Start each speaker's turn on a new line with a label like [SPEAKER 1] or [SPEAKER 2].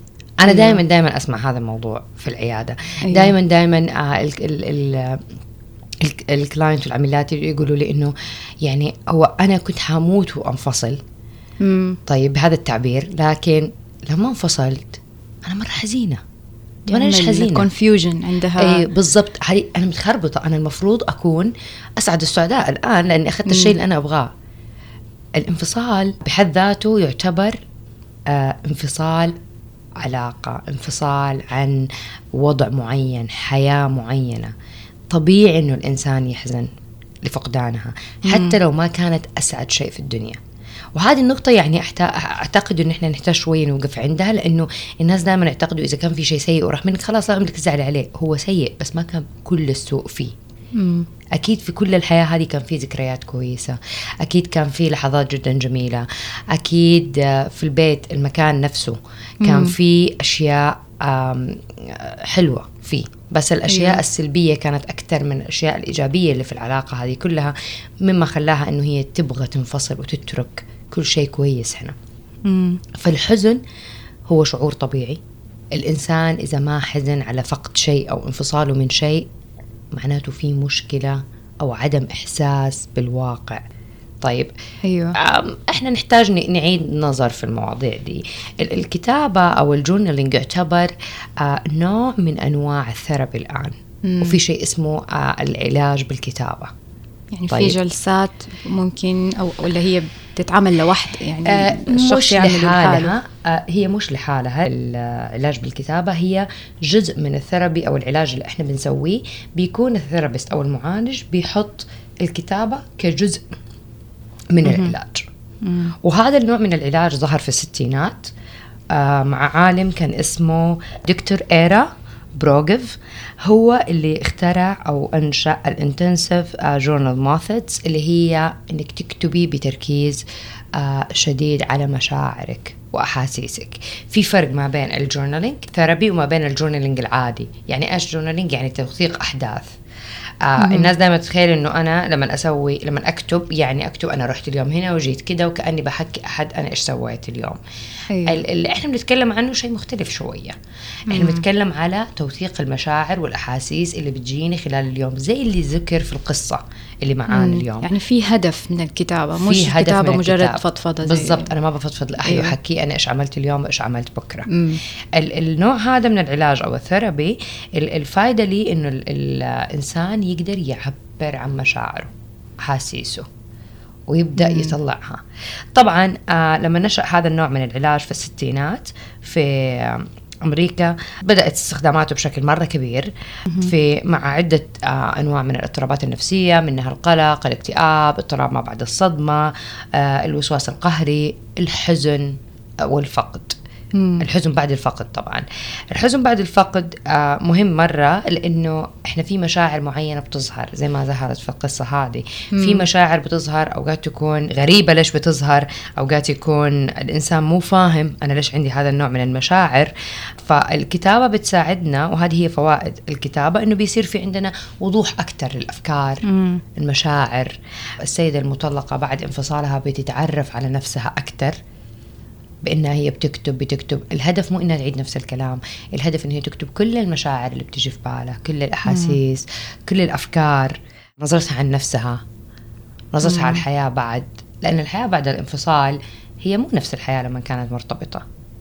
[SPEAKER 1] أنا
[SPEAKER 2] أيوة.
[SPEAKER 1] دائما دائما أسمع هذا الموضوع في العيادة
[SPEAKER 2] أيوة.
[SPEAKER 1] دائما دائما آه ال ال ال ال- الكلاينت والعميلات يقولوا لي إنه يعني هو أنا كنت حموت وأنفصل
[SPEAKER 2] مم.
[SPEAKER 1] طيب بهذا التعبير لكن لما انفصلت أنا مرة حزينة طب أنا ليش حزينة؟
[SPEAKER 2] كونفيوجن عندها.
[SPEAKER 1] اي بالضبط. أنا متخربطة. أنا المفروض أكون أسعد السعداء الآن لأني أخذت الشيء اللي أنا أبغاه. الانفصال بحد ذاته يعتبر آه انفصال علاقة انفصال عن وضع معين حياة معينة. طبيعي إنه الإنسان يحزن لفقدانها حتى لو ما كانت أسعد شيء في الدنيا. وهذه النقطة يعني أعتقد إن إحنا نحتاج شوية نوقف عندها لأنه الناس دائما يعتقدوا إذا كان في شيء سيء وراح منك خلاص لا أملك الزعل عليه هو سيء بس ما كان كل السوء فيه
[SPEAKER 2] مم.
[SPEAKER 1] أكيد في كل الحياة هذه كان في ذكريات كويسة أكيد كان في لحظات جدا جميلة أكيد آه، في البيت المكان نفسه كان
[SPEAKER 2] مم.
[SPEAKER 1] في أشياء آم، حلوة فيه بس الأشياء
[SPEAKER 2] أيوة.
[SPEAKER 1] السلبية كانت أكثر من الأشياء الإيجابية اللي في العلاقة هذه كلها مما خلاها أنه هي تبغى تنفصل وتترك كل شيء كويس هنا.
[SPEAKER 2] مم.
[SPEAKER 1] فالحزن هو شعور طبيعي. الإنسان إذا ما حزن على فقد شيء أو انفصاله من شيء معناته في مشكلة أو عدم إحساس بالواقع. طيب أم، إحنا نحتاج نعيد نظر في المواضيع دي. ال- الكتابة أو الجورنالينج يعتبر آه، نوع من أنواع الثيرابي الآن.
[SPEAKER 2] مم.
[SPEAKER 1] وفي شيء اسمه آه، العلاج بالكتابة.
[SPEAKER 2] يعني
[SPEAKER 1] طيب.
[SPEAKER 2] في جلسات ممكن أو ولا هي بتتعمل لوحدها يعني
[SPEAKER 1] آه،
[SPEAKER 2] الشخص يعمل لحاله.
[SPEAKER 1] لحالها آه، هي مش لحالها. العلاج بالكتابة هي جزء من الثيرابي أو العلاج اللي إحنا بنسويه. بيكون الثيرابيست أو المعالج بيحط الكتابة كجزء من العلاج.
[SPEAKER 2] مم.
[SPEAKER 1] وهذا النوع من العلاج ظهر في الستينات. آه، مع عالم كان اسمه دكتور إيرا. بروغيف هو اللي اخترع أو أنشأ الإنتنسيف جورنال ماثودز اللي هي إنك تكتبي بتركيز آه، شديد على مشاعرك وأحاسيسك. في فرق ما بين الجورنالينج ثيرابي وما بين الجورنالينج العادي. يعني إيش جورنالينج؟ يعني توثيق أحداث. آه الناس دائما تتخيل إنه أنا لما أسوي لما أكتب يعني أكتب أنا رحت اليوم هنا وجيت كذا وكأني بحكي أحد أنا إيش سويت اليوم
[SPEAKER 2] أيوة.
[SPEAKER 1] ال- اللي إحنا بنتكلم عنه شيء مختلف شوية إحنا بنتكلم على توثيق المشاعر والأحاسيس اللي بتجيني خلال اليوم زي اللي ذكر في القصة اللي معانا. اليوم
[SPEAKER 2] يعني في هدف من الكتابة
[SPEAKER 1] في
[SPEAKER 2] مش
[SPEAKER 1] هدف
[SPEAKER 2] كتابة
[SPEAKER 1] من
[SPEAKER 2] مجرد
[SPEAKER 1] الكتاب.
[SPEAKER 2] فضفضة زي-
[SPEAKER 1] بالضبط أنا ما بفضفض لأحد
[SPEAKER 2] أيوة.
[SPEAKER 1] وحكي أنا إيش عملت اليوم وإيش عملت بكرة
[SPEAKER 2] مم.
[SPEAKER 1] النوع هذا من العلاج أو الثيرابي ال- الفائده لي إنه ال- الإنسان يقدر يعبر عن مشاعره أحاسيسه ويبدأ
[SPEAKER 2] مم.
[SPEAKER 1] يطلعها. طبعا آه لما نشأ هذا النوع من العلاج في الستينات في آه، أمريكا بدأت استخداماته بشكل مرة كبير في مع عدة آه أنواع من الاضطرابات النفسية منها القلق الاكتئاب اضطراب ما بعد الصدمة آه الوسواس القهري الحزن آه، والفقد.
[SPEAKER 2] مم.
[SPEAKER 1] الحزن بعد الفقد طبعا. الحزن بعد الفقد آه مهم مرة لأنه إحنا في مشاعر معينة بتظهر زي ما ظهرت في القصة هذه. في مشاعر بتظهر أوقات تكون غريبة ليش بتظهر أوقات يكون الإنسان مو فاهم أنا ليش عندي هذا النوع من المشاعر. فالكتابة بتساعدنا وهذه هي فوائد الكتابة إنه بيصير في عندنا وضوح أكثر للأفكار
[SPEAKER 2] مم.
[SPEAKER 1] المشاعر. السيدة المطلقة بعد انفصالها بتتعرف على نفسها أكثر بأنها هي بتكتب بتكتب. الهدف مو إنها تعيد نفس الكلام. الهدف إنها هي تكتب كل المشاعر اللي بتجي في بالها كل الأحاسيس كل الأفكار. نظرتها عن نفسها. نظرتها على الحياة بعد. لأن الحياة بعد الانفصال هي مو نفس الحياة لما كانت مرتبطة.